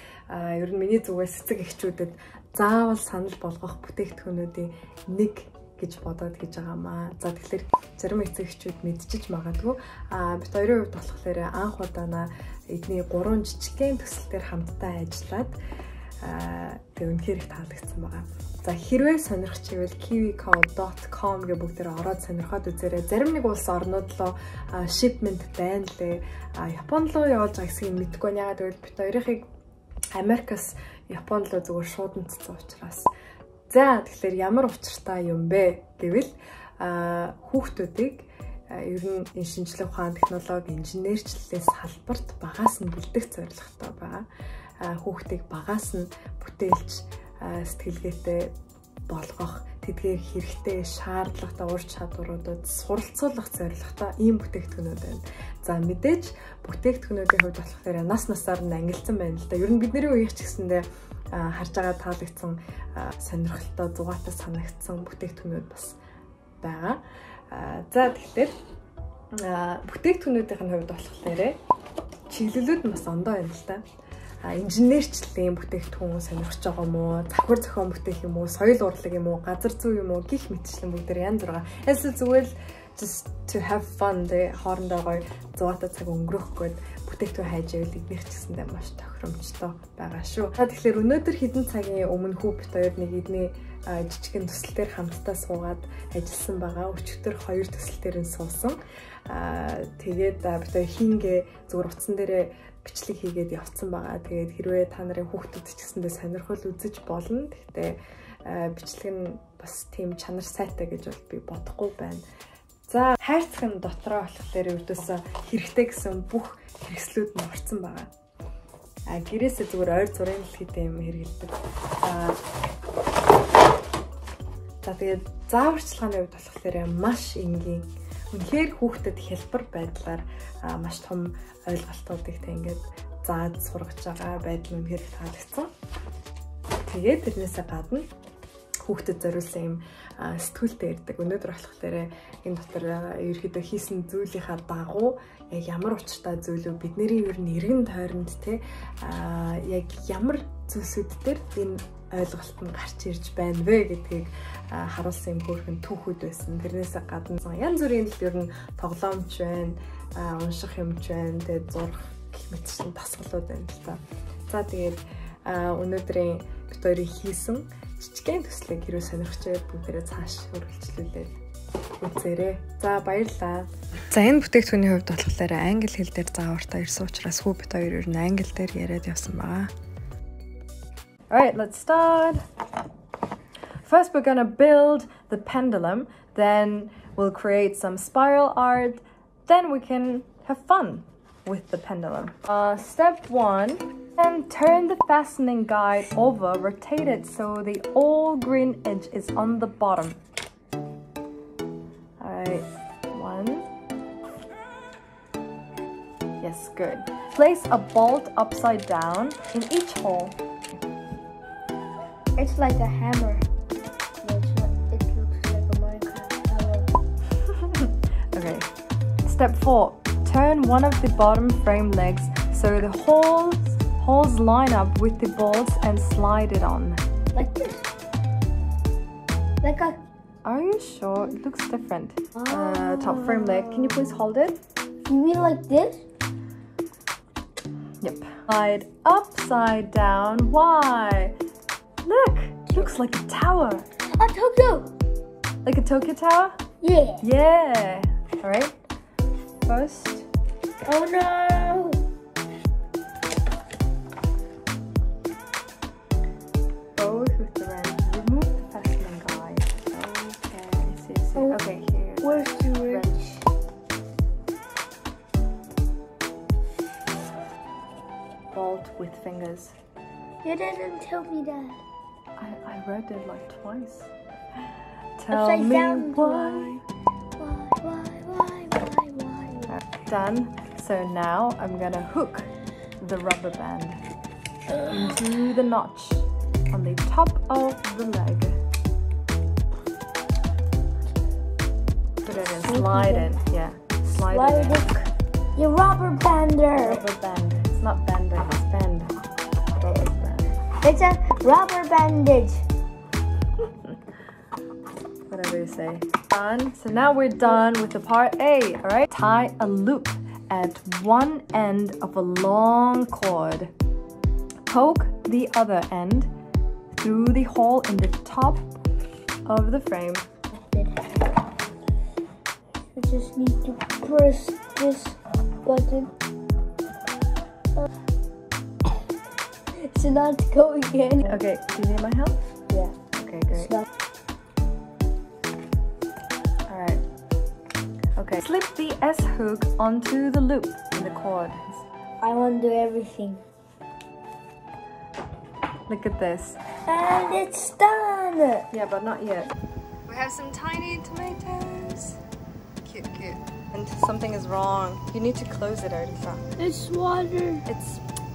Аа ер нь миний зүгээс эцэг эхчүүдэд заавал санал болгох бүтээгдэхүүнүүдийн нэг гэж бодоод хийж байгаамаа. За тэгэхээр зарим эцэг эхчүүд мэдчихэж магадгүй. Аа бит хоёрын хувьд болохоор анх удаанаа эдний гурван жижигхэн төсөл дээр хамтдаа ажиллаад аа тэг үнэхээр их таалагдсан байгаа. За хэрвээ сонирхч ивэл kiwico.com гэх бүгдээр ороод сонирхоод үзээрэй. Зарим нэг улс орнууд руу shipment байна лээ. Японд руу явуулж байгаа хэсгийг мэдгүй нь ягаад гэвэл бит хоёрыг Америкас Японд руу зүгээр шууд нцсэн учраас. За тэгэхээр ямар учиртай юм бэ гэвэл хүүхдүүдийг ер нь энэ шинжлэх ухаан технологи инженерчлэлээс салбарт багаас нь бэлдэх зорилготой байгаа. Хүүхдийг багаас нь бүтээлч сэтгэлгээтэй болгох тэдгээр хэрэгтэй шаардлагатай ур чадваруудад суралцуулах зорилготой ийм бүтээгдэхүүнүүд байна. За мэдээж бүтээгдэхүүнүүдийн хувьд болохоор нас насаар нь ангилсан байна л да. Ер нь бидний үеийнх ч гэсэндээ харж байгаа таалагдсан сонирхолтой зугаатай санагдсан бүтээгдэхүүнүүд бас байгаа. За тэгэхээр бүтээгдэхүүнүүдийн хувьд болохоор чиглэлүүд нь бас ондоо байна л да инженерчлэлийн бүтээгдэхүүн сонирхож байгаа юм уу, завхар зохион бүтээх юм уу, соёл урлаг юм уу, газар зүй юм уу? Гих мэтчлэн бүгд янз бүрийн. Эсвэл зүгээр л just to have fun дэ хоорондоо гоё зугаатай цаг өнгөрөх гээд бүтээгдэхүүн хайж ивэл эднийх ч гэсэндээ маш тохиромжтой байгаа шүү. Тэгэхээр өнөөдөр хідэн цагийн өмнө хүү бит хоёр нэг эдний жижигэн төсөл дээр хамтдаа суугаад ажилласан байгаа. Өчигдөр хоёр төсөл дээр нь суусан. Аа тэгээд бит хоёр хингээ зүгээр утсан дээрээ бичлэг хийгээд явцсан байгаа. Тэгээд хэрвээ та нарын хүүхдүүд ч гэсэндээ сонирхол үзэж болно. Гэхдээ бичлэг нь бас тийм чанар сайтай гэж бол би бодохгүй байна. За хайрцаг нь дотроо болохоор ердөөсөө хэрэгтэй гэсэн бүх хэрэгслүүд нь орцсон байгаа. А гэрээсээ зүгээр ойр зургийн л гэдэг юм хэрэгэлдэг. А За тэгээд зааварчилгааны хувьд болохоор маш энгийн үнэхээр хүүхдэд хялбар байдлаар маш том ойлголтуудыг та ингээд зааж сургаж байгаа байдал үнэхээр таалагдсан. Тэгээд тэрнээсээ гадна хүүхдэд зориулсан юм сэтгүүлтэй ирдэг. Өнөөдөр болохоор энэ дотор ерөөхдөө хийсэн зүйлийнхаа дагуу яг ямар учиртай зүйлөө бидний ер нь эргэн тойронд те яг ямар зүйлсүүд дээр энэ ойлголт нь гарч ирж байна вэ гэдгийг харуулсан юм хөөрхөн түүхүүд байсан. Тэрнээсээ гадна янз бүрийн л ер нь тоглоомч байна, унших юмч байна, тэгээд зурх гэх мэт шин тасгалууд байна л та. За тэгээд өнөөдрийн бит хоёрын хийсэн жижигхэн төслийг хэрвээ сонирхч байвал бүгдээрээ цааш хөрвүүлжлүүлээд үзээрэй. За баярлалаа. За энэ бүтээгдэхүүний хувьд болохоор англи хэл дээр заавартай ирсэн учраас хүү бит хоёр ер нь англи дээр яриад явсан байгаа. All right, let's start. First, we're gonna build the pendulum, then we'll create some spiral art, then we can have fun with the pendulum. Uh, step one, and turn the fastening guide over, rotate it so the all green edge is on the bottom. All right, one. Yes, good. Place a bolt upside down in each hole. It's like a hammer. It looks like a Minecraft okay. Step four. Turn one of the bottom frame legs so the holes holes line up with the bolts and slide it on. Like this. Like a. Are you sure? It looks different. Uh, top frame leg. Can you please hold it? You mean like this? Yep. Slide upside down. Why? Look, looks like a tower. A Tokyo. Like a Tokyo tower? Yeah. Yeah. All right. First. Oh no. You didn't tell me that. I, I read it like twice. Tell Upside me down. why. Why, why, why, why, why? Alright, Done. So now I'm gonna hook the rubber band into the notch on the top of the leg. Put it in. Slide it. Yeah. Slide, Slide it in. it. Your rubber bander. Rubber band. It's not bender, it's bend. It's a rubber bandage. Whatever you say. Done. So now we're done with the part A, alright? Tie a loop at one end of a long cord. Poke the other end through the hole in the top of the frame. I just need to press this button. It's not go again. Okay, do you need my help? Yeah. Okay, great. not. Alright. Okay. Slip the S hook onto the loop in the cord. I want to do everything. Look at this. And it's done. Yeah, but not yet. We have some tiny tomatoes. Cute, cute. And something is wrong. You need to close it, Arisa. It's water. It's